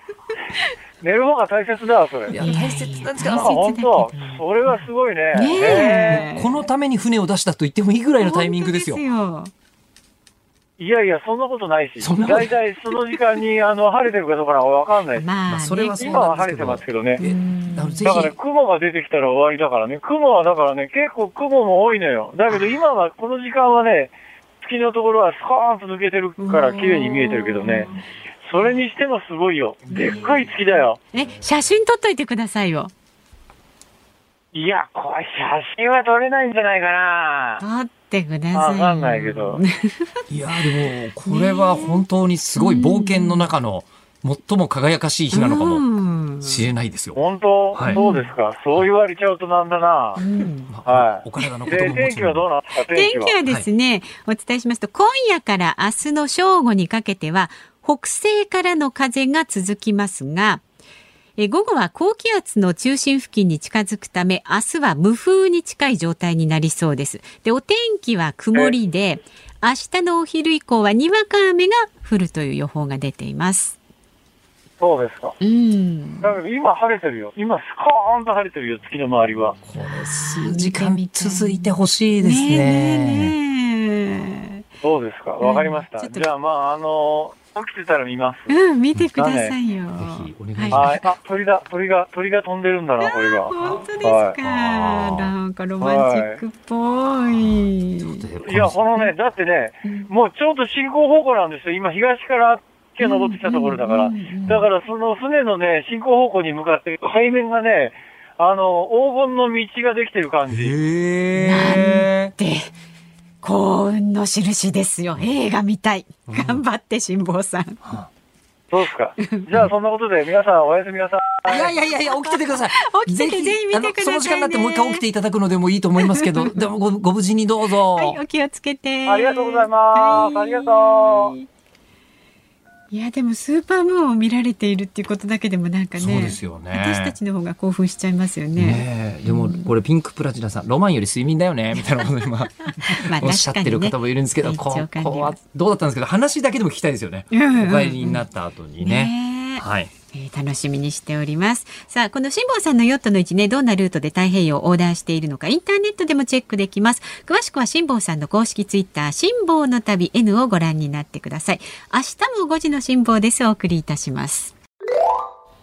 寝る方が大切だわ、それ。いあ、や、大切なんですけど、本当。それはすごいね。ねえ。このために船を出したと言ってもいいぐらいのタイミングですよ。本当ですよいやいや、そんなことないしそんな。こと大体その時間に、あの、晴れてるかどうかなんかわかんないし。まあ、まあね、それはそう今なんはで晴れすけてど。ますけどね。えだからぜだからひ、雲が出てきたら終わりだからね。雲はだからね、結構雲も多いのよ。だけど今は、この時間はね、月のところはスコーンと抜けてるから綺麗に見えてるけどね。それにしてもすごいよ。でっかい月だよ。え、写真撮っといてくださいよ。いや、これ写真は撮れないんじゃないかな。撮ってくださいよ。わかんないけど。いや、でも、これは本当にすごい冒険の中の最も輝かしい日なのかもうんしれないですよ。本当、はいそうですか。そう言われちゃうとなんだな。うんまあはいお体のこともで、も天ち気ろはん。どうなんですか天気天は気。はですね、お伝えしますと、今夜から明日の正午にかけては、北西からの風が続きますが、え午後は高気圧の中心付近に近づくため、明日は無風に近い状態になりそうです。で、お天気は曇りで、明日のお昼以降はにわか雨が降るという予報が出ています。そうですか。うん。だけど今晴れてるよ。今スコーンと晴れてるよ、月の周りは。これ数時間続いてほしいですねえね。ねそうですか。わかりましうんちた。ょっとじゃあ、まあ、あのー起きてたら見ます。えうん、見てくださいよ。ぜひお願いしますははい。あ、鳥だ、鳥が、鳥が飛んでるんだな、これが。本当ですか、はいなんかロマンチックっぽい。いや、このね、だってね、もうちょうど進行方向なんですよ。今、東から手登ってきたところだから。うんうんうんうんだから、その船のね、進行方向に向かって、海面がね、あの、黄金の道ができてる感じ。へえ。で、幸運の印ですよ。映画みたい。頑張って、辛坊さん。そうですか。じゃあ、そんなことで、皆さんおやすみなさい。いやいやいやいや、起きててください。起きててぜひ見てくださいねあのその時間になってもう一回起きていただくのでもいいと思いますけど、でもごご無事にどうぞ。はい、お気をつけて。ありがとうございますありがとう。いや、でもスーパームーンを見られているっていうことだけでもなんかね。そうですよね私たちの方が興奮しちゃいますよね。ねえでもこれピンクプラチナさん、ロマンより睡眠だよね、みたいなことを今、まあおっしゃって確かるにね方もいるんですけど、こ体調管理こははどうだったんですけど、話だけでも聞きたいですよね。うんうんうんお帰りになった後にね。ねえはい。えー楽しみにしております。さあ、この辛坊さんのヨットの位置ね、どんなルートで太平洋を横断しているのか、インターネットでもチェックできます。詳しくは辛坊さんの公式ツイッター、辛坊の旅 N をご覧になってください。明日も5時の辛坊です。お送りいたします。